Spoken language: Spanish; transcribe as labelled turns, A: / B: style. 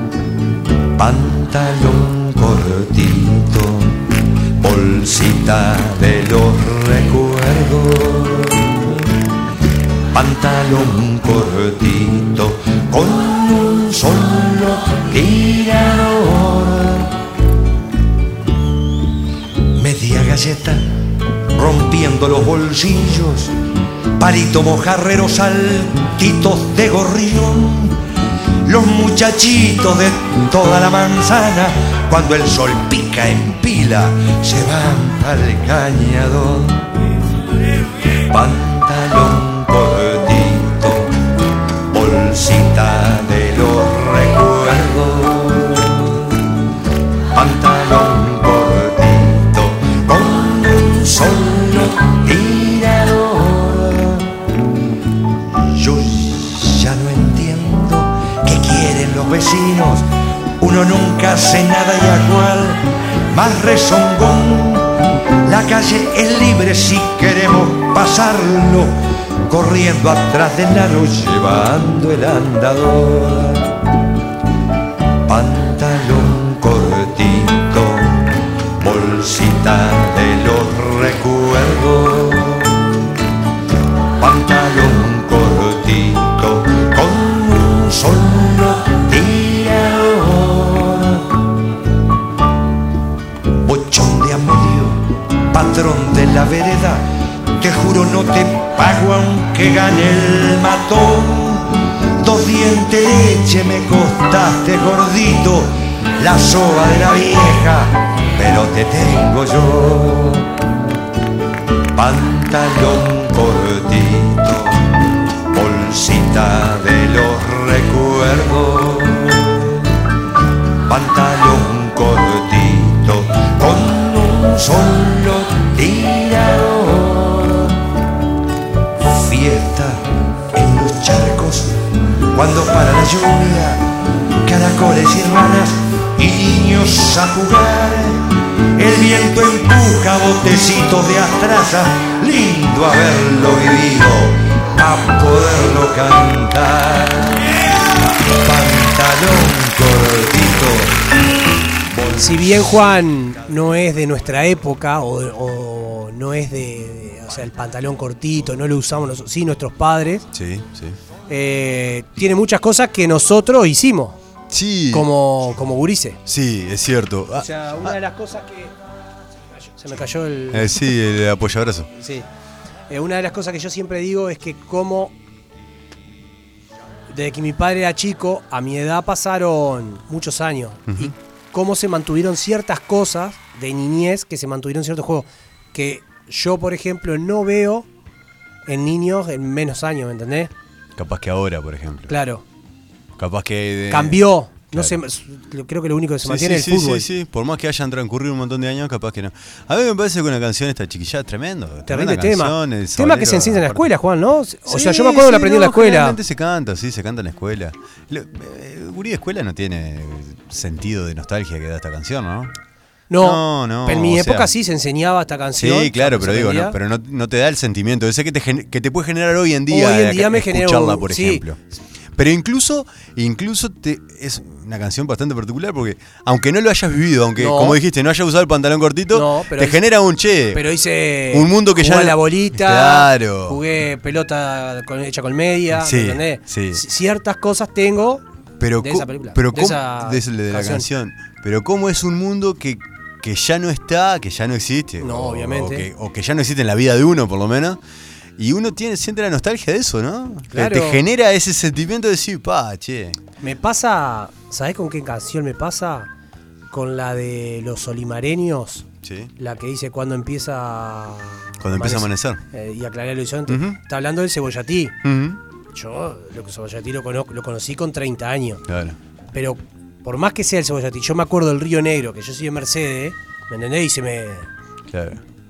A: Pantalón cortito, bolsita de los recuerdos. Pantalón cortito con un solo tirador media galleta, rompiendo los bolsillos, palito mojarrero, saltitos de gorrión, los muchachitos de toda la manzana, cuando el sol pica en pila, se van al cañador. Pantalón cortito, bolsita de los recuerdos pantalón cortito con un solo tirador. Yo ya no entiendo qué quieren los vecinos. Uno nunca hace nada y a cual más rezongón. La calle es libre si queremos pasarlo. Corriendo atrás del aro, llevando el andador pantalón cortito, bolsita de los recuerdos, pantalón cortito con un solo tirador, bochón de a medio, patrón de la vereda, te juro no te pago aunque gane el matón. Dos dientes de leche me costaste gordito, la soba de la vieja, pero te tengo yo. Pantalón cortito, bolsita de los recuerdos. Pantalón cortito, con un solo tirador fiesta en los charcos, cuando para la lluvia, caracoles y hermanas y niños a jugar. El viento empuja botecitos de astraza, lindo haberlo vivido, a poderlo cantar. Pantalón cortito. bolsillo
B: Si bien Juan no es de nuestra época o, o no es de, o sea, el pantalón cortito, no lo usamos nosotros, sí nuestros padres,
C: Sí, sí.
B: eh, tiene muchas cosas que nosotros hicimos
C: Sí,
B: como, como gurises.
C: sí, es cierto. Ah,
B: O sea, una de las cosas que. Se me cayó el.
C: eh, sí, el apoyabrazo.
B: Sí. Eh, una de las cosas que yo siempre digo es que como desde que mi padre era chico, a mi edad pasaron muchos años. Y cómo se mantuvieron ciertas cosas de niñez que se mantuvieron ciertos juegos. Que yo, por ejemplo, no veo en niños en menos años, ¿me entendés?
C: Capaz que ahora, por ejemplo.
B: Claro.
C: Capaz que. eh,
B: Cambió. No
C: claro.
B: se, creo que lo único que se
C: Sí,
B: mantiene
C: sí,
B: es el
C: sí,
B: fútbol.
C: sí, sí. Por más que hayan transcurrido un montón de años, capaz que no. A mí me parece que una canción esta chiquilla es tremendo.
B: Terrible
C: tremenda
B: tema.
C: canción, el
B: tema que
C: sabanero,
B: se enseña en la
C: aparte.
B: escuela, Juan, ¿no? O sea,
C: Sí,
B: yo me acuerdo que
C: sí,
B: lo aprendí en
C: no,
B: la escuela.
C: generalmente se canta, sí, se canta en la escuela. Lo- eh, el gurí de escuela no tiene sentido de nostalgia que da esta canción, ¿no?
B: No,
C: No,
B: no,
C: no,
B: En mi
C: o
B: época
C: sea-
B: sí se enseñaba esta canción.
C: Sí, claro, pero
B: se
C: digo, no, pero
B: aprendía.
C: no, no te da el sentimiento ese que te, gen- que te puede generar hoy en día.
B: Hoy en
C: eh,
B: día me genera
C: escucharla,
B: un-
C: por
B: sí.
C: ejemplo. Pero incluso, incluso te, es una canción bastante particular porque, aunque no lo hayas vivido, aunque,
B: No.
C: como dijiste, no hayas usado el pantalón cortito,
B: No, pero
C: te
B: es-
C: genera un che.
B: Pero hice.
C: Un mundo que ya
B: jugué a
C: no-
B: la bolita.
C: Claro.
B: Jugué pelota con, hecha con media.
C: Sí,
B: ¿me entendés?
C: sí.
B: C- Ciertas cosas tengo.
C: Pero
B: de
C: co-
B: esa película,
C: Pero
B: de
C: cómo-
B: esa
C: de ese- de la
B: canción.
C: canción. Pero cómo es un mundo que, que ya no está, que ya no existe. o-
B: No,
C: O
B: obviamente.
C: que, o que ya no existe en la vida de uno, por lo menos. Y uno tiene, siente la nostalgia de eso, ¿no? Que
B: Claro.
C: Te genera ese sentimiento de decir, pa, che.
B: Me pasa. ¿Sabés con qué canción me pasa? Con la de los olimareños.
C: Sí.
B: La que dice cuando empieza.
C: Cuando empieza a amanecer.
B: Eh, y aclarar el horizonte.
C: Ujú.
B: Está hablando del cebollatí. Yo, lo que cebollatí lo, cono- lo conocí con 30 años.
C: Claro.
B: Pero por más que sea el cebollatí, yo me acuerdo del Río Negro, que yo soy de Mercedes, ¿me entendés? Y se me.
C: Claro.